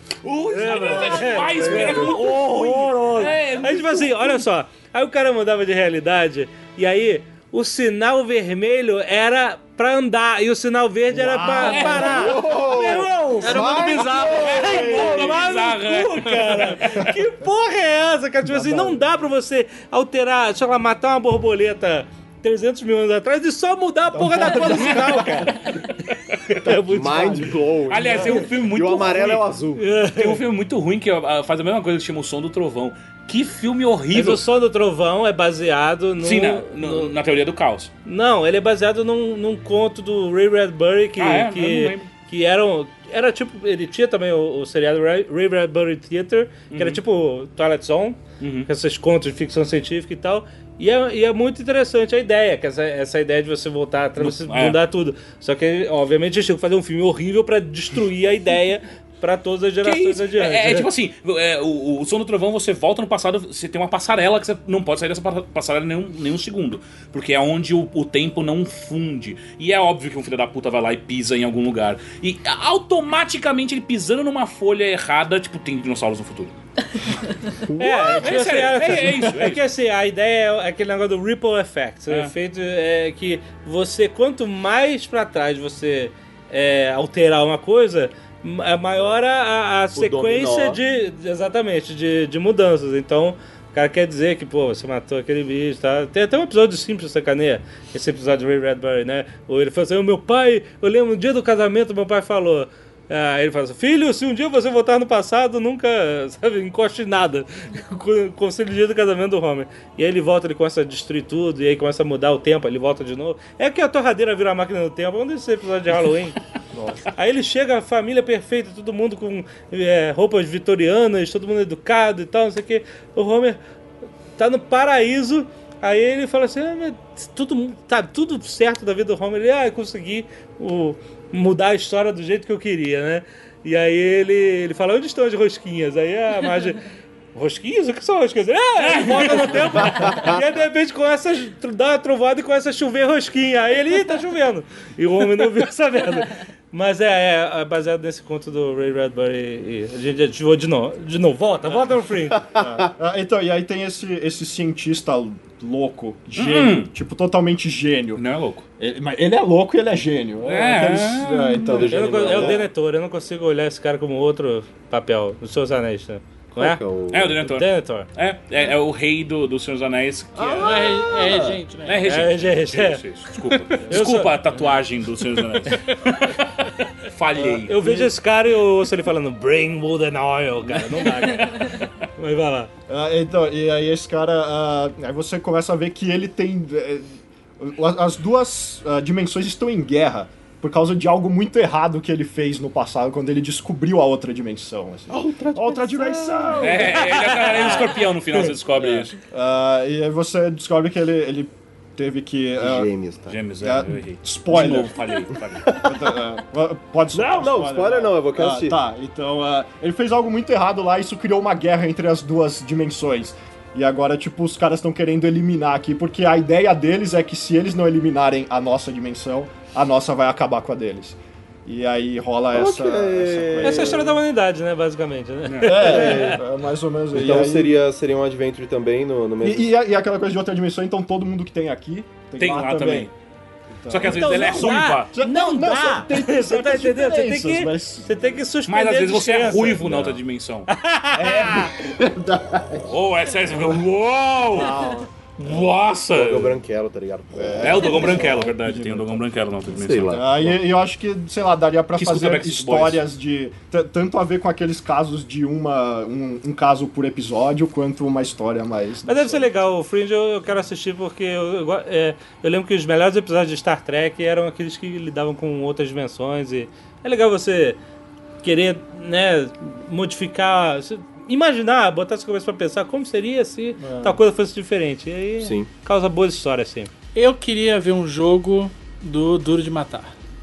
Uh, Sliders é demais, cara, é muito Horrorosa! É, é aí tipo assim, olha só, aí o cara mudava de realidade e aí o sinal vermelho era pra andar e o sinal verde era pra parar. Meu irmão! Era um mundo bizarro. Tomar bizarro, é. no cu, cara. Que porra é essa, cara? Tipo assim, não dá pra você alterar, sei lá, matar uma borboleta 300 mil anos atrás e só mudar a porra da cor do sinal, cara. É muito Mind né? blowing. Aliás, tem um filme muito E o amarelo é ruim. o azul. Tem um filme muito ruim que ah, faz a mesma coisa que chama O Som do Trovão. Que filme Mas horrível. o som do trovão é baseado no. Sim, né? na, no- na teoria do caos. Não, ele é baseado num, num conto do Ray Bradbury que. Ah, é? Eu que, não lembro. que era um. Era tipo. Ele tinha também o, o seriado Ray, Ray Bradbury Theater, que Uhum. era tipo Twilight Zone, com esses contos de ficção científica e tal. E é, e é muito interessante a ideia, que essa, essa ideia de você voltar atrás, você é. mudar tudo. Só que, obviamente, eles tinham que fazer um filme horrível pra destruir a ideia pra todas as Que gerações isso? adiante. É, é tipo assim, é, o, o Som do Trovão, você volta no passado, você tem uma passarela que você não pode sair dessa pa- passarela nenhum, nenhum segundo. Porque é onde o, o tempo não funde. E é óbvio que um filho da puta vai lá e pisa em algum lugar. E automaticamente ele pisando numa folha errada, tipo, tem dinossauros no futuro. É, tipo É assim, sério, é, é- é isso, é é que assim, a ideia é aquele negócio do ripple effect. O É. efeito é que você, quanto mais pra trás você é, alterar uma coisa, ma- maior a- a, a sequência dominó. de. de- Exatamente, de, de mudanças. Então. O cara quer dizer que, pô, você matou aquele bicho, tá? Tem até um episódio simples sacaneia, esse episódio de Ray Bradbury, né? Ou ele falou assim, o meu pai, eu lembro no dia do casamento, meu pai falou, ah, ele fala assim, filho, se um dia você voltar no passado, nunca, sabe, encoste em nada. Con- Conselho de dia do casamento do Homer. E aí ele volta, ele começa a destruir tudo, e aí começa a mudar o tempo, ele volta de novo. É que a torradeira vira a máquina do tempo, onde esse episódio de Halloween? Aí ele chega, a família perfeita, todo mundo com é, roupas vitorianas, todo mundo educado e tal, não sei o que. O Homer tá no paraíso. Aí ele fala assim, ah, mas tudo, tá tudo certo da vida do Homer. Ele, ah, eu consegui o, mudar a história do jeito que eu queria, né? E aí ele, ele fala, onde estão as rosquinhas? Aí a Marge, rosquinhas? O que são rosquinhas? Ele, Ah, ele volta no tempo. e aí de repente começa a tro- dar uma trovada e começa a chover rosquinha. Aí ele, Ih, tá chovendo. E o homem não viu essa merda. Mas é, é, é baseado nesse conto do Ray Bradbury. E a gente já desviou de novo. De novo, volta, volta no frente. Ah, então, e aí tem esse, esse cientista louco, Hum. gênio, tipo, totalmente gênio. Não é louco? Ele, mas ele é louco e ele é gênio. É, aqueles- é, então. todo gênio. Eu, não, con- Genial, é o né? Denetor, eu não consigo olhar esse cara como outro papel dos seus anéis, né? Não é? que é o- É, o Denethor. Denethor. É, é, é o rei do, do Senhor dos Anéis. Que Não é, é regente, é, é né? regente. É, regente, Ah! é. Isso, isso, Desculpa. Eu Desculpa sou- a tatuagem do Senhor dos Anéis. Falhei. Eu vejo esse cara e eu ouço ele falando Brain Wood and Oil, cara. Não dá, cara. Mas vai lá. Ah, então, e aí esse cara. ah, aí você começa a ver que ele tem. eh, as- as duas ah, dimensões estão em guerra. Por causa de algo muito errado que ele fez no passado, quando ele descobriu a outra dimensão. assim. Outra dimensão! É, é, ele é o cara- ele é Ah. um escorpião no final, você descobre isso. Ah, e aí você descobre que ele, ele teve que. ah, Gêmeos, tá? Gêmeos, é, ah, eu errei. spoiler. De novo, falhei, falhei. Ah, Pode ser. Não, não, spoiler não, eu vou querer Ah, assistir. Tá, então ah, ele fez algo muito errado lá, isso criou uma guerra entre as duas dimensões. E agora, tipo, os caras estão querendo eliminar aqui, porque a ideia deles é que se eles não eliminarem a nossa dimensão, a nossa vai acabar com a deles. E aí rola essa, Ok. essa Essa é a coisa. história da humanidade, né? Basicamente, né? É, é mais ou menos. Então e aí- seria, seria um adventure também no, no mesmo... E, e, e aquela coisa de outra dimensão, então todo mundo que tem aqui tem, Tem lá, lá também. também. Só que às vezes Então ele é não ruim, dá. pá. Só- Não dá. Tem, tem Você tá certas entendendo? Você tem diferenças, que, mas- você tem que suspender Mas às vezes a você é descrença. ruivo na outra dimensão. É Verdade. Ou é sério, você fica, uou! Nossa! É o branquelo, tá ligado? É o Dogão Branquelo, verdade. Tem o Dogão Branquelo na outra dimensão. Sei lá. Aí eu acho que, sei lá, daria pra Que escuta fazer Backstreet histórias de. t- Tanto a ver com aqueles casos de uma. Um, um caso por episódio, quanto uma história mais. Mas deve ser legal, o Fringe eu, eu quero assistir porque eu, eu go- é, eu lembro que os melhores episódios de Star Trek eram aqueles que lidavam com outras dimensões e é legal você querer, né, modificar, você imaginar, botar sua cabeça pra pensar como seria se tal coisa fosse diferente. E aí Sim. causa boas histórias sempre. Eu queria ver um jogo do Duro de Matar.